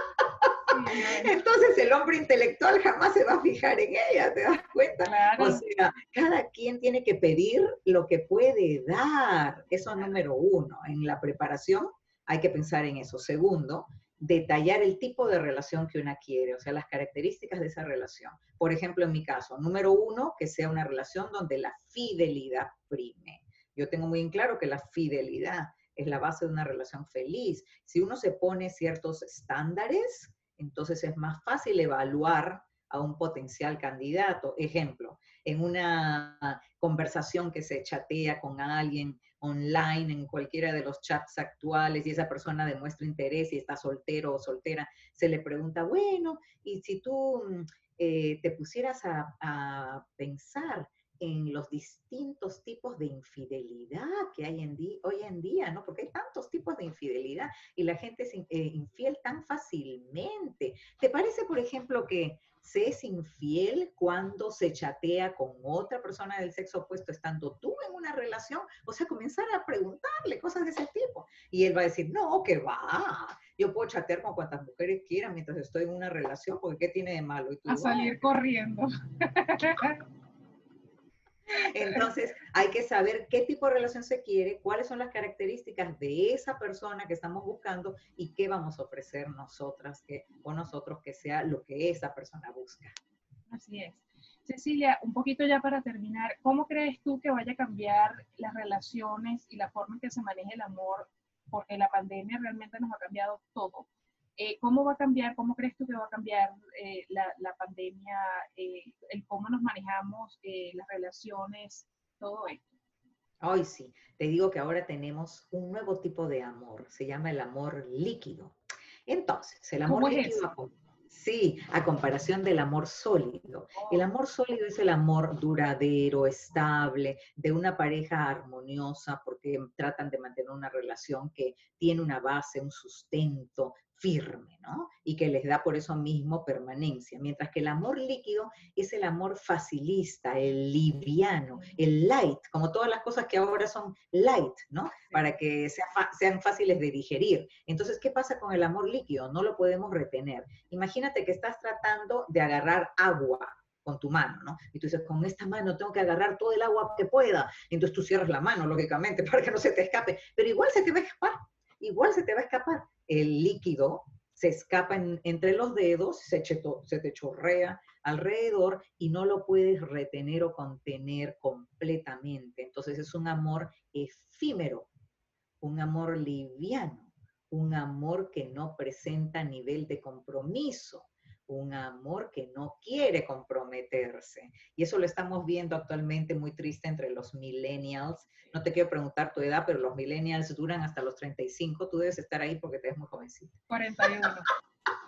Entonces el hombre intelectual jamás se va a fijar en ella, ¿te das cuenta? O sea, cada quien tiene que pedir lo que puede dar. Eso es número uno. En la preparación hay que pensar en eso. Segundo, detallar el tipo de relación que una quiere, o sea, las características de esa relación. Por ejemplo, en mi caso, número uno, que sea una relación donde la fidelidad prime. Yo tengo muy en claro que la fidelidad es la base de una relación feliz. Si uno se pone ciertos estándares, entonces es más fácil evaluar a un potencial candidato. Ejemplo, en una conversación que se chatea con alguien online, en cualquiera de los chats actuales, y esa persona demuestra interés y está soltero o soltera, se le pregunta, bueno, y si tú mm, eh, te pusieras a, a pensar en los distintos tipos de infidelidad que hay en hoy en día, ¿no? Porque hay tantos tipos de infidelidad y la gente es eh, infiel tan fácilmente. ¿Te parece, por ejemplo, que se es infiel cuando se chatea con otra persona del sexo opuesto estando tú en una relación? O sea, comenzar a preguntarle cosas de ese tipo. Y él va a decir, no, que va. Yo puedo chatear con cuantas mujeres quiera mientras estoy en una relación, porque ¿qué tiene de malo? Y a salir corriendo. Entonces, hay que saber qué tipo de relación se quiere, cuáles son las características de esa persona que estamos buscando y qué vamos a ofrecer nosotras que, o nosotros que sea lo que esa persona busca. Así es. Cecilia, un poquito ya para terminar, ¿cómo crees tú que vaya a cambiar las relaciones y la forma en que se maneja el amor? Porque la pandemia realmente nos ha cambiado todo. Eh, ¿Cómo va a cambiar, cómo crees tú que va a cambiar eh, la, la, pandemia, eh, el cómo nos manejamos, las relaciones, todo esto? Hoy sí, te digo que ahora tenemos un nuevo tipo de amor, se llama el amor líquido. Entonces, el amor líquido, sí, a comparación del amor sólido. El oh. amor sólido es el amor duradero, estable, de una pareja armoniosa, porque tratan de mantener una relación que tiene una base, un sustento, firme, ¿no? Y que les da por eso mismo permanencia. Mientras que el amor líquido es el amor facilista, el liviano, el light, como todas las cosas que ahora son light, ¿no? Para que sean fáciles de digerir. Entonces, ¿qué pasa con el amor líquido? No lo podemos retener. Imagínate que estás tratando de agarrar agua con tu mano, ¿no? Y tú dices, con esta mano tengo que agarrar todo el agua que pueda. Entonces tú cierras la mano, lógicamente, para que no se te escape. Pero igual se te va a escapar igual se te va a escapar. El líquido se escapa entre los dedos, se, se te chorrea alrededor y no lo puedes retener o contener completamente. Entonces es un amor efímero, un amor liviano, un amor que no presenta nivel de compromiso, un amor que no quiere comprometerse. Y eso lo estamos viendo actualmente muy triste entre los millennials. No te quiero preguntar tu edad, pero los millennials duran hasta los 35. Tú debes estar ahí porque te ves muy jovencita. 41.